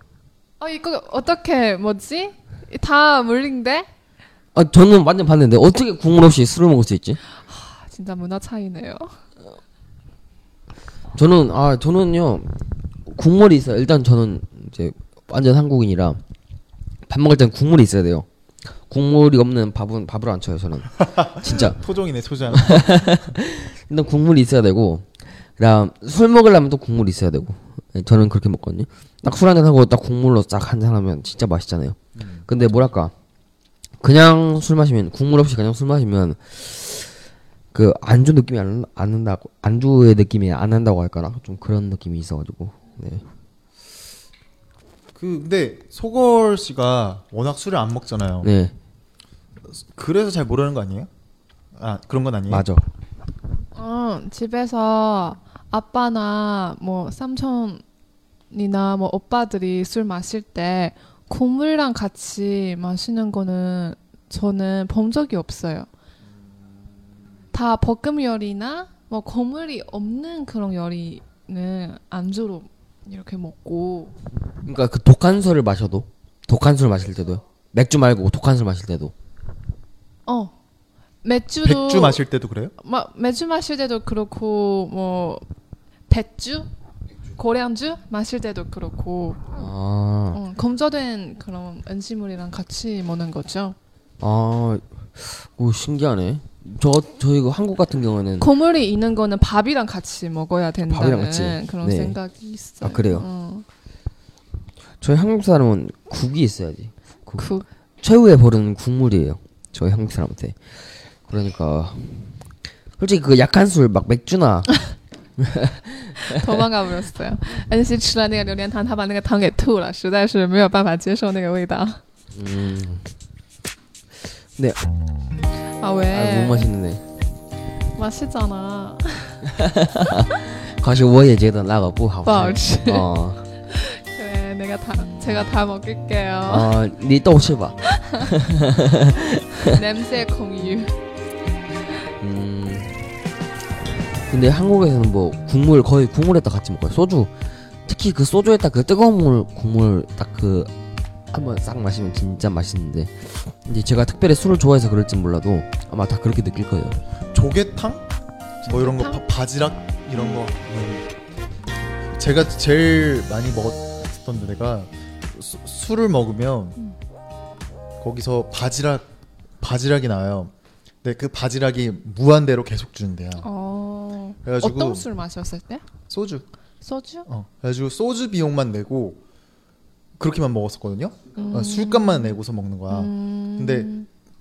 어 이거 어떻게 뭐지? 다 물린데? 아 저는 완전 반대인데 어떻게 국물 없이 술을 먹을 수 있지? 아, 진짜 문화 차이네요. 저는 아 저는요 국물이 있어요. 일단 저는 이제 완전 한국인이라 밥 먹을 땐 국물이 있어야 돼요. 국물이 없는 밥은 밥을 안 쳐요 저는 진짜 토종이네 토종. 일단 국물이 있어야 되고 그다음 술 먹으려면 또 국물이 있어야 되고 예, 저는 그렇게 먹거든요 딱 술 한잔 하고 딱 국물로 딱 한잔 하면 진짜 맛있잖아요 근데 뭐랄까 그냥 술 마시면 국물 없이 그냥 술 마시면 그 안주 느낌이 안, 안 난다고 안주의 느낌이 안 난다고 할까나 좀 그런 느낌이 있어가지고 네 그 근데 소걸 씨가 워낙 술을 안 먹잖아요. 네, 그래서 잘 모르는 거 아니에요? 아 그런 건 아니에요. 맞아 어, 집에서 아빠나 뭐 삼촌이나 뭐 오빠들이 술 마실 때 콧물랑 같이 마시는 거는 저는 본 적이 없어요. 다 볶음 요리나 뭐 고물이 없는 그런 요리는 안주로 이렇게 먹고 그러니까 그 독한 술을 마셔도 독한 술 마실 때도 맥주 말고 독한 술 마실 때도 어 맥주도 백주 마실 때도 그래요? 마, 맥주 마실 때도 그렇고 뭐 배주 고량주 마실 때도 그렇고 아 응, 검조된 그런 음식물이랑 같이 먹는 거죠. 아, 오 신기하네. 저 저희 그 한국 같은 경우는 고물이 있는 거는 밥이랑 같이 먹어야 된다는 밥이랑 같이. 그런 네. 생각이 있어요. 아, 그래요? 응. 저희 한국 사람은 국이 있어야지. 국. 그 최후의 버릇은 국물이에요. 저희 한국 사람한테. 그러니까 솔직히 그 약한 술 막 맥주나 도망가 버렸어요. NC 吃了那个榴莲糖，他把那个糖给吐了，实在是没有办法接受那个味道。啊 음. 네. 아, 왜? 너무 맛있는데. 맛있잖아. 可是我也觉得那个不好吃。不好吃。 네. 어. 그래, 네, 내가 다 제가 다 먹을게요. 아, 你都吃吧. 냄새 공유. 음. 근데 한국에서는 뭐 국물 거의 국물에다 같이 먹어요. 소주 특히 그 소주에다 그 뜨거운 물 국물 딱 그 한번 싹 마시면 진짜 맛있는데 이제 제가 특별히 술을 좋아해서 그럴진 몰라도 아마 다 그렇게 느낄 거예요. 조개탕? 뭐 이런 거 바, 바지락 이런 거. 음. 제가 제일 많이 먹었던 데가 수, 술을 먹으면 거기서 바지락 바지락이 나와요. 근데 그 바지락이 무한대로 계속 주는데요. 어. 그래가지고 어떤 술 마셨을 때? 소주. 소주? 어. 그래가지고 소주 비용만 내고 그렇게만 먹었었거든요. 어, 술값만 내고서 먹는 거야. 음. 근데